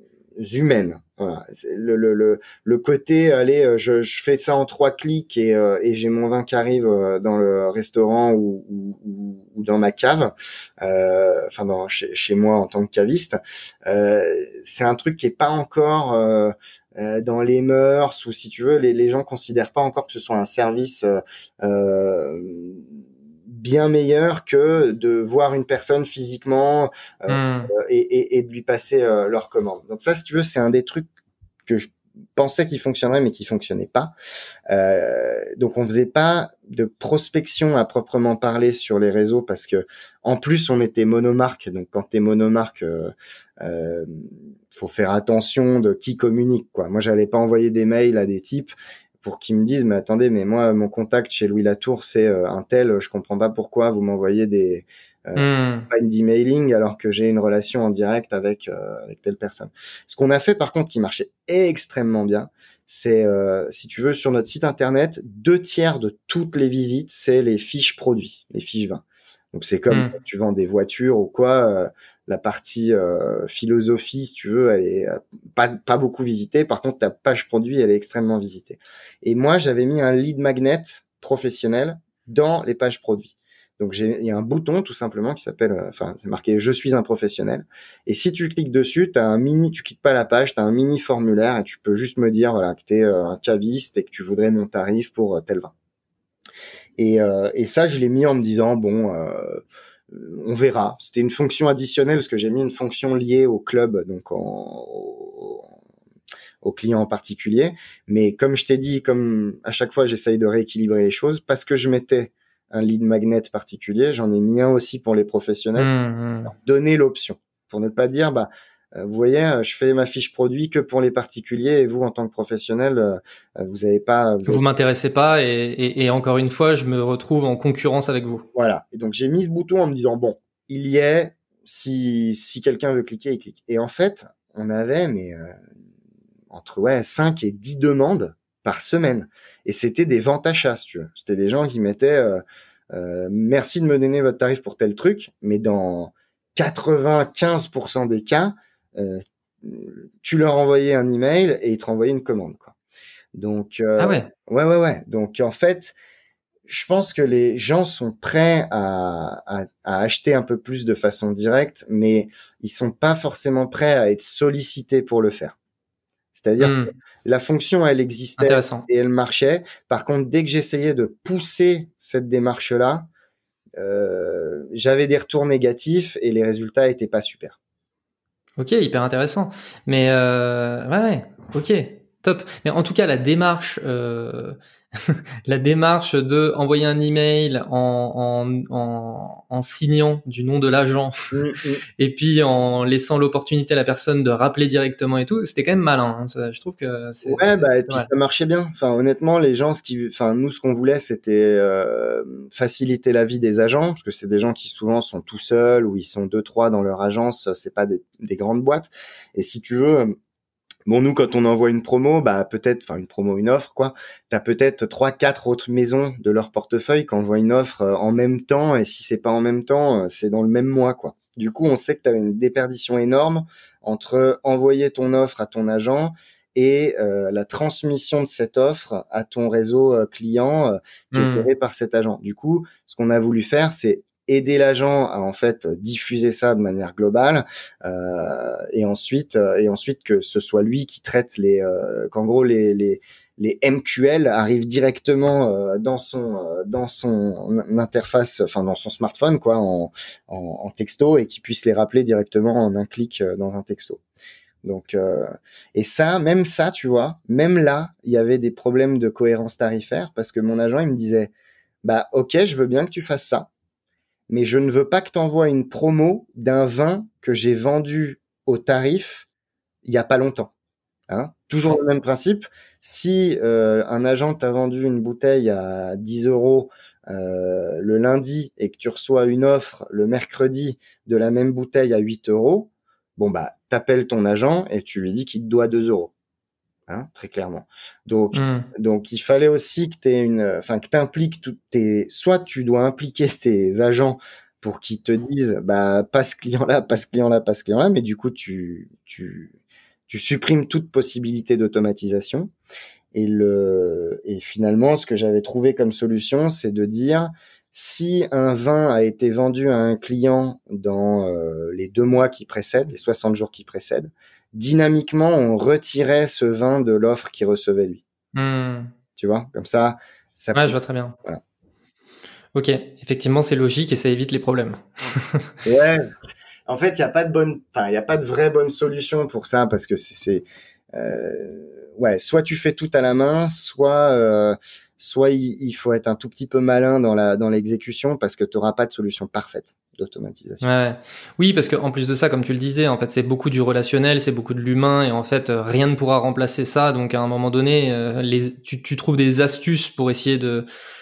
humaine. Voilà. Le, le, le, le, côté, allez, euh, je, je, fais ça en trois clics et, euh, et j'ai mon vin qui arrive dans le restaurant ou, ou, ou dans ma cave, euh, enfin dans, chez, chez, moi en tant que caviste, c'est un truc qui est pas encore euh, dans les mœurs ou si tu veux, les, les gens considèrent pas encore que ce soit un service euh, euh bien meilleur que de voir une personne physiquement euh, hmm. et, et, et, de lui passer leur commande. Donc ça, si tu veux, c'est un des trucs que je pensais qu'il fonctionnerait mais qui fonctionnait pas. Euh, donc on faisait pas de prospection à proprement parler sur les réseaux parce que en plus on était monomarque. Donc quand tu es monomarque, euh, euh, faut faire attention de qui communique. Quoi. Moi j'allais pas envoyer des mails à des types pour qu'ils me disent mais attendez mais moi mon contact chez Louis Latour c'est euh, un tel je comprends pas pourquoi vous m'envoyez des euh, d'emailing alors que j'ai une relation en direct avec euh, avec telle personne. Ce qu'on a fait par contre qui marchait extrêmement bien, c'est euh, si tu veux sur notre site internet, deux tiers de toutes les visites c'est les fiches produits, les fiches 20. Donc c'est comme hmm. tu vends des voitures ou quoi, euh, la partie euh, philosophie, si tu veux, elle est pas, pas beaucoup visitée. Par contre, ta page produit, elle est extrêmement visitée. Et moi, j'avais mis un lead magnet professionnel dans les pages produits. Donc il y a un bouton tout simplement qui s'appelle, euh, enfin c'est marqué je suis un professionnel. Et si tu cliques dessus, tu as un mini, tu quittes pas la page, tu as un mini formulaire et tu peux juste me dire voilà que tu es euh, un caviste et que tu voudrais mon tarif pour euh, tel vin. Et, et ça je l'ai mis en me disant bon on verra. C'était une fonction additionnelle parce que j'ai mis une fonction liée au club donc en, au client en particulier. Mais comme je t'ai dit, comme à chaque fois j'essaye de rééquilibrer les choses, parce que je mettais un lead magnet particulier, j'en ai mis un aussi pour les professionnels. Mmh, mmh. Donner l'option pour ne pas dire bah euh, vous voyez, euh, je fais ma fiche produit que pour les particuliers et vous, en tant que professionnel, euh, vous n'avez pas. Vous m'intéressez pas et, et, encore une fois, je me retrouve en concurrence avec vous. Voilà. Et donc j'ai mis ce bouton en me disant bon, il y est. Si si quelqu'un veut cliquer, il clique. Et en fait, on avait mais entre ouais 5 et 10 demandes par semaine. Et c'était des ventes achats, tu veux. C'était des gens qui mettaient euh, euh, merci de me donner votre tarif pour tel truc, mais dans 95% des cas, euh, tu leur envoyais un email et ils te renvoyaient une commande, quoi. Donc, euh, ah ouais. Ouais, ouais, ouais. Donc, en fait, je pense que les gens sont prêts à, à, à, acheter un peu plus de façon directe, mais ils sont pas forcément prêts à être sollicités pour le faire. C'est-à-dire hmm. que la fonction, elle existait et elle marchait. Par contre, dès que j'essayais de pousser cette démarche-là, euh, j'avais des retours négatifs et les résultats étaient pas super. Ok, hyper intéressant. Mais euh, ouais, ouais, ok, top. Mais en tout cas, la démarche, euh, la démarche de envoyer un email en, en, en, en signant du nom de l'agent mm, mm. et puis en laissant l'opportunité à la personne de rappeler directement et tout, c'était quand même malin. Hein. je trouve que c'est ouais, bah, et puis ça marchait bien. Enfin, honnêtement, les gens, ce qui, enfin, nous, ce qu'on voulait, c'était euh, faciliter la vie des agents parce que c'est des gens qui souvent sont tout seuls ou ils sont deux trois dans leur agence. C'est pas des, des grandes boîtes. Et si tu veux Bon, nous, quand on envoie une promo, bah peut-être, enfin une promo, une offre, quoi. T'as peut-être trois, quatre autres maisons de leur portefeuille qui envoient une offre euh, en même temps, et si c'est pas en même temps, euh, c'est dans le même mois, quoi. Du coup, on sait que tu as une déperdition énorme entre envoyer ton offre à ton agent et euh, la transmission de cette offre à ton réseau client qui est hmm. géré par cet agent. Du coup, ce qu'on a voulu faire, c'est aider l'agent à en fait diffuser ça de manière globale euh, et ensuite et ensuite que ce soit lui qui traite les qu'en gros les, les les MQL arrivent directement dans son dans son interface, enfin dans son smartphone quoi, en, en, en, texto et qui puisse les rappeler directement en un clic dans un texto. Donc euh, et ça, même ça, tu vois, même là, il y avait des problèmes de cohérence tarifaire parce que mon agent il me disait bah ok, je veux bien que tu fasses ça, mais je ne veux pas que tu envoies une promo d'un vin que j'ai vendu au tarif il y a pas longtemps. Hein Toujours le même principe. Si euh, un agent t'a vendu une bouteille à 10 euros euh, le lundi et que tu reçois une offre le mercredi de la même bouteille à 8 euros, bon bah t'appelles ton agent et tu lui dis qu'il te doit 2 euros. Hein, très clairement. Donc, hmm. donc il fallait aussi que tu une, enfin que t'impliques toutes tes, soit tu dois impliquer tes agents pour qu'ils te disent, bah pas ce client-là, pas ce client-là, pas ce client-là, mais du coup tu, tu, tu supprimes toute possibilité d'automatisation. Et le, et finalement, ce que j'avais trouvé comme solution, c'est de dire, si un vin a été vendu à un client dans euh, les deux mois qui précèdent, les 60 jours qui précèdent, dynamiquement, on retirait ce vin de l'offre qu'il recevait lui. Hmm. Tu vois, comme ça. ça ouais, je vois très bien. Voilà. Ok, effectivement, c'est logique et ça évite les problèmes. ouais. En fait, il n'y a pas de bonne, enfin, il y a pas de vraie bonne solution pour ça parce que c'est, euh, ouais, soit tu fais tout à la main, soit euh, soit il, faut être un tout petit peu malin dans la dans l'exécution parce que tu n'auras pas de solution parfaite d'automatisation. Ouais. Oui, parce que en plus de ça, comme tu le disais, en fait, c'est beaucoup du relationnel, c'est beaucoup de l'humain, et en fait, euh, rien ne pourra remplacer ça. Donc, à un moment donné, euh, les, tu trouves des astuces pour essayer de